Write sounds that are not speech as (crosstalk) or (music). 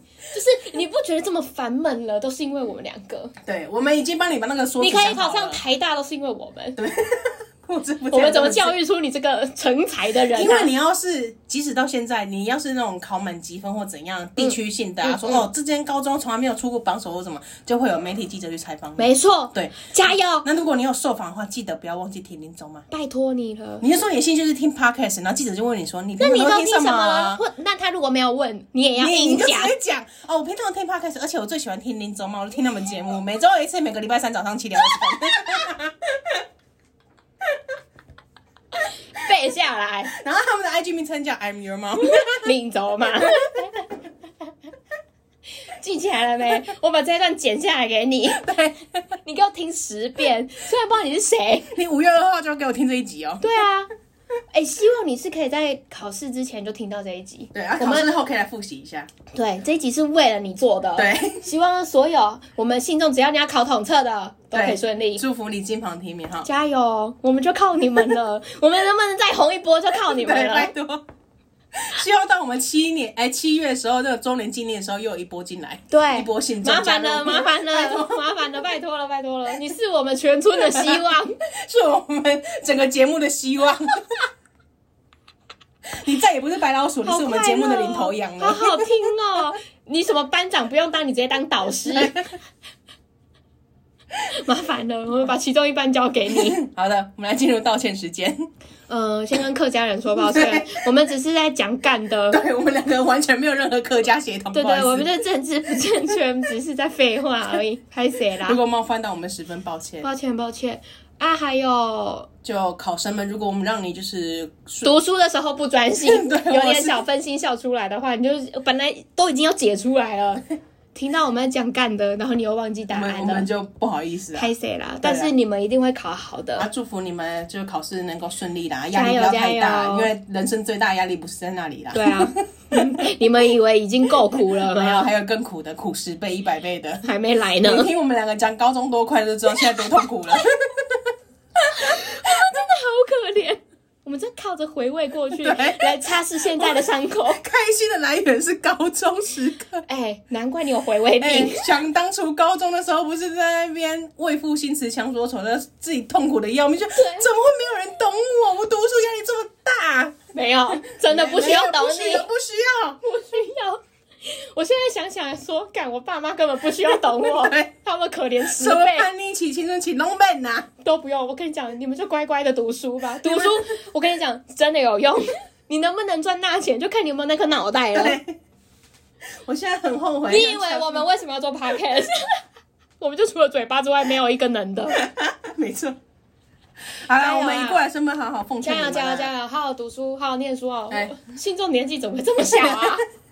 就是你不觉得这么烦闷了，都是因为我们两个。对，我们已经帮你把那个说你辞可以想好考上了，台大，都是因为我 (laughs) 们。我真不我们怎么教育？育出你这个成才的人、啊？因为你要是即使到现在，你要是那种考满积分或怎样地区性的啊，说哦这间高中从来没有出过榜首或什么，就会有媒体记者去采访你。没错，对，加油，那如果你有受访的话，记得不要忘记听林总嘛。拜托你了。你是说你的兴趣是听 podcast，然后记者就问你说你平常那你都听听什么了？啊？或那他如果没有问，你也要你你硬就直讲。接讲哦，我平常听 podcast，而且我最喜欢听林周嘛，我就听他们节 (laughs) 目，每周一次，每个礼拜三早上七点二十分。背下来， (laughs) 然后他们的 IG 名称叫 I'm Your Mom， (laughs) 领走嘛。记起来了没？我把这一段剪下来给你，对，你给我听十遍。虽然不知道你是谁，你五月二号就要给我听这一集哦。对啊，哎、希望你是可以在考试之前就听到这一集。对啊，我考们试后可以来复习一下。对这一集是为了你做的。对，希望所有我们信众，只要你要考统测的，都可以对顺利。祝福你金榜题名哈。加油，我们就靠你们 (laughs) 了。我们能不能再红一波，就靠你对，们拜了。托。 (laughs) 希望到我们七年哎七月的时候，这个周年纪念的时候又有一波进来，对一波信众哎麻加烦入了，麻烦了，麻烦了，拜托了，拜托了！你是我们全村的希望，是我们整个节目的希望。 (laughs) 你再 (laughs) 也不是白老鼠，你是我们节目的领头羊哦啊好了。好听哦！你什么班长不用当，你直接当 (laughs) 导师。麻烦了，我们把其中一班交给你。 (laughs) 好的，我们来进入道歉时间。 (laughs) 呃，先跟客家人说抱歉对，我们只是在讲干的。对我们两个完全没有任何客家协同，对不好意对，思我们的政治不正确，我们只是在废话而已，拍谁啦如？果冒犯到我们，十分抱歉。抱歉，抱歉啊！还有就考生们，如果我们让你就是顺读书的时候不专心 (laughs) ，对有我点是小分心笑出来的话，你就呃本来都已经要解出 (laughs) 来了，听到我们在讲干的，然后你又忘记我答们，我案们了，就不好意思啊。拍谁啦？但是你们一定会考好啊，的，祝福你们就是考试能够顺利啦，压力不要加太油加大，油因为人生最大压力不是在那里啦。对，啊， (laughs) (laughs) 嗯你们以为已经够苦了没有，吗？还有更苦的，苦十倍、一百倍 (laughs) 的。还没来呢，啊你听我们两个讲高中多快乐，就知道现在多痛苦了。真的好可怜。我们正靠着回味过去来擦拭现在的伤 (laughs) 口。开心的来源是高中时 (laughs) 刻。哎、难怪你有回味病。哎、想当初高中的时候，不是在那边为赋新词强说愁，那自己痛苦的要命，就怎么会没有人懂我？我读书压力这么大，没有，真的不需要懂不需你要，。不需要。不需要。我现在想想来说，干我爸妈根本不需要懂 (laughs) 我对，他们可怜十什么倍叛逆期、青春期弄笨呐？都不用。我跟你讲，你们就乖乖的读书吧，读 (laughs) 书我跟你讲真的有用。你能不能赚大钱，就看你有没有那颗脑袋了。对，哎 (laughs) 我现在很后悔。哎你以为 (laughs) 我们为什么要做 (laughs) (laughs) podcast？我们就除了嘴巴之外，没有一个能的。没错。好加啦，油啊我们以过来身份好好奉劝你加油们加油啦加油！好好读书，好好念书哦。哎我心中年纪怎么会 (laughs) 这么小啊？